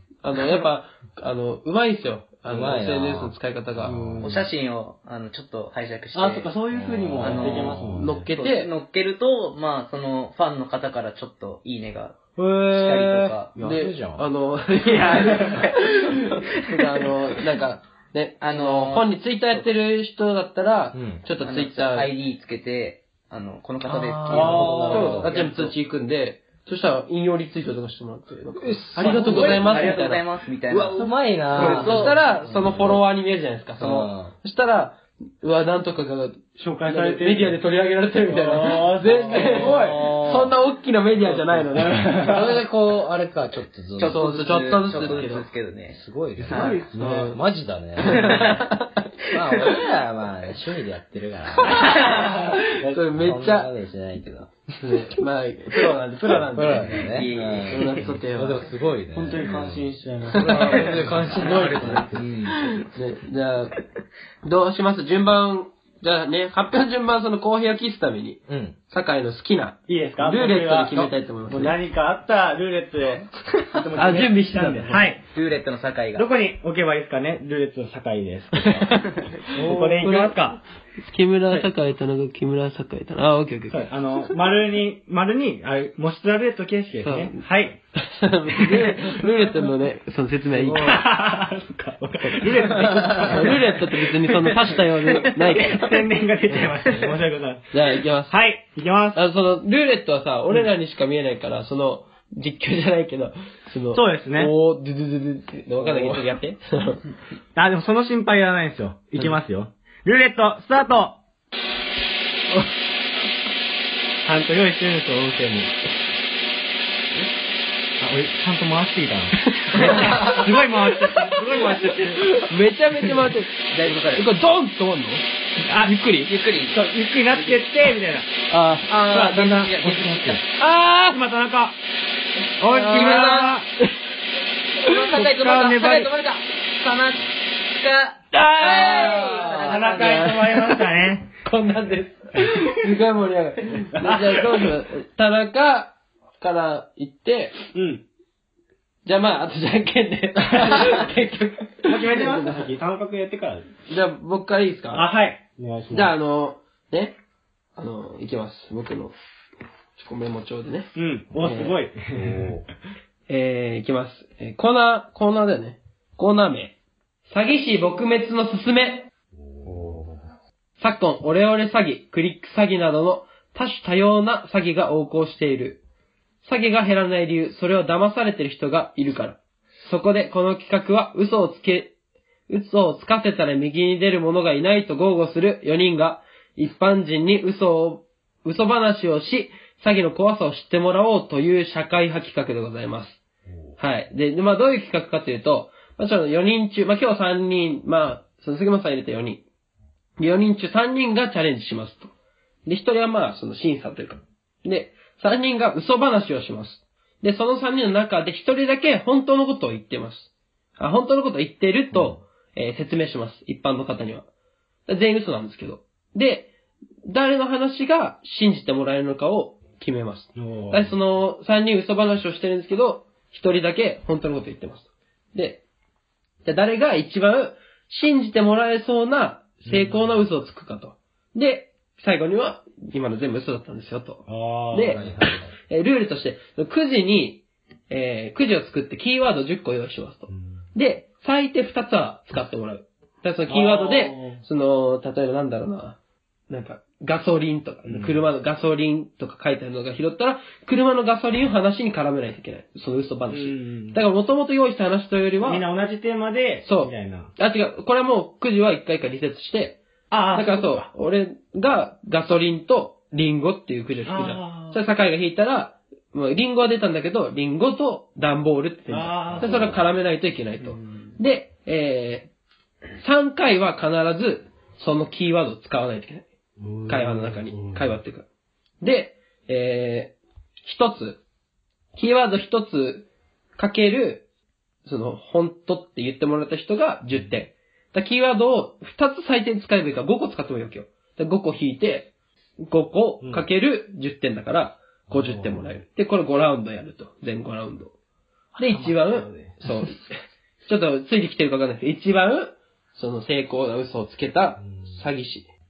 あの、やっぱ、あの、うまいんですよ。あうの、まいな SNS の使い方が。うんー、お写真を、あの、ちょっと拝借して。あ、そっか、そういう風にもあのーできますもんね。乗っけそうて、乗っけると、まあ、その、ファンの方からちょっと、いいねが。へー光とかいやで安いじゃ、んあの、 い や、てかあの、なんか、ね、ああのの本にツイッターやってる人だったら、うんちょっとツイッタあのー、 ID つけて、あの、この方です。あーあっちに通知行くんで、そしたら引用リツイートとかしてもらって、なんかあありりがとがとうごうござざいいまますあみたりがとういござな。います、みたいうな。わ、うまいなそしたら、そのフォロワーに見えるじゃないですか。そうんのそしたら、うわ、なんとかが、紹メ介されてる。ディアで取り上げられてるみたいあな。ー 全然、すごい。そんな大きなメディアじゃないのね。それでこう、あれか、ちょっとずちょっつ。とずつ、ちょっとずつちょっとずちょっとずつつですけどね。すごいね。すごいですねうんマジだね。まあ、俺らはまあ、趣味でやってるから。それめっちゃそんなことしないけど。 まあ、プロなんで、プロなんでプロなんだよいいね。ドーナツソテーはでもすごいね。本当に感心しちゃいます。うん。本当に感心すごいですね。ね。じゃあ、どうします順番じゃあね、発表の順番その公平を期すために、うん。酒井の好きな、いいですかルーレットで決めたいと思いますもう何かあったらルーレットで。 あ準備してたんで。だはい。ルーレットの酒井がど。こに置けばいいですかねルーレットの酒井です。 ここで行きますか。木村酒井、田中、木村酒井、田中、あ、オッケーオッケーそオうあの、丸に、丸に、あれ、模したルーレット形式ですねそう。はい。ッケー。 ルーレットのね、その説明いい。ルーそっかわかるルーレットレットって別にそんな刺したようでないか ら。宣伝が出ちゃいましたね。申し訳ございまじゃあ行きますせん。。はい、行きます。あその、ルーレットはさ、俺らにしか見えないから、その、実況じゃないけど、その、そうですねおー、ドゥドゥドゥドゥって、わかんないけど、ちょっとやって。あ、でもその心配はないんですよ。行きますよ。ルーレット、スタートちゃんと用意してるんですよ、音声も。あ、俺、ちゃんと回して いいかな。すごい回してる、すごい回してる。 めちゃめちゃ回ってる。だいぶかかえる。これドンって終わんのあ、ゆっくりゆっくり。そう、ゆっくりなってって、みたいな。ああほらー、だんだん、いやいや押してもらってるあ今、田中。おい、木村あ 酒井止まこれっかた。ら酒粘り井止まれた。田中。あ田中へ止まりましたね。こんなんです。すごい盛り上がる。じゃあどうしよう。田中から行って、うん。じゃあまあ、あとじゃんけんで。結局。もう決めてます先、単角やってから。じゃあ僕からいいですかあ、はい。お願いします。じゃあ、あの、ね、あの、いきます。僕の、ちょこメモ帳でね。うん。お、すごい。えー、いきます。えーコーナー、コーナーだよね。コーナー名。詐欺師撲滅のすすめ。昨今、オレオレ詐欺、クリック詐欺などの多種多様な詐欺が横行している。詐欺が減らない理由、それを騙されてる人がいるから。そこで、この企画は嘘をつけ、嘘をつかせたら右に出る者がいないと豪語する4人が、一般人に嘘を、嘘話をし、詐欺の怖さを知ってもらおうという社会派企画でございます。はい。で、でまあどういう企画かというと、まあちょっと4人中、まあ今日3人、まあ、その杉本さん入れた4人。4人中3人がチャレンジしますと。で、1人はまあその審査というか。で、3人が嘘話をします。で、その3人の中で1人だけ本当のことを言ってます。あ、本当のことを言っていると、えー説明します。一般の方には。全員嘘なんですけど。で、誰の話が信じてもらえるのかを決めます。お私その、三人嘘話をしてるんですけど、一人だけ本当のこと言ってます。で、じゃあ誰が一番信じてもらえそうな成功な嘘をつくかと。で、最後には、今の全部嘘だったんですよと。 あーで、えールールとして、9時に、えー、くじを作ってキーワード10個用意しますと。で、最低2つは使ってもらう。だからそのキーワードあでー、その、例えばなんだろうな、なんか、ガソリンとか、車のガソリンとか書いてあるのが拾ったら、車のガソリンを話に絡めないといけない。その嘘う話。んだから元々用意した話というよりはみん、な同じテーマで、そうみたいな。あ、違う、これはもうくじは1回かリセットして、あだからそう、俺がガソリンとリンゴっていうくじを引くじゃあん。ーそれ酒井が引いたら、まあ、リンゴは出たんだけど、リンゴと段ボールって出あた。ーで、それを絡めないといけないとうん。で、えー、3回は必ずそのキーワードを使わないといけない。会話の中に。会話っていうか。で、えー、1つ、キーワード1つかける、その、本当って言ってもらった人が10点。だからキーワードを2つ最低使えばいいから5個使ってもいいわけよ。だ5個引いて、5個かける10点だから、50点もらえる。で、これ5ラウンドやると。全5ラウンド。で、一番、そう。 ちょっとついてきてるかわかんないですけど、一番、その成功な嘘をつけた詐欺師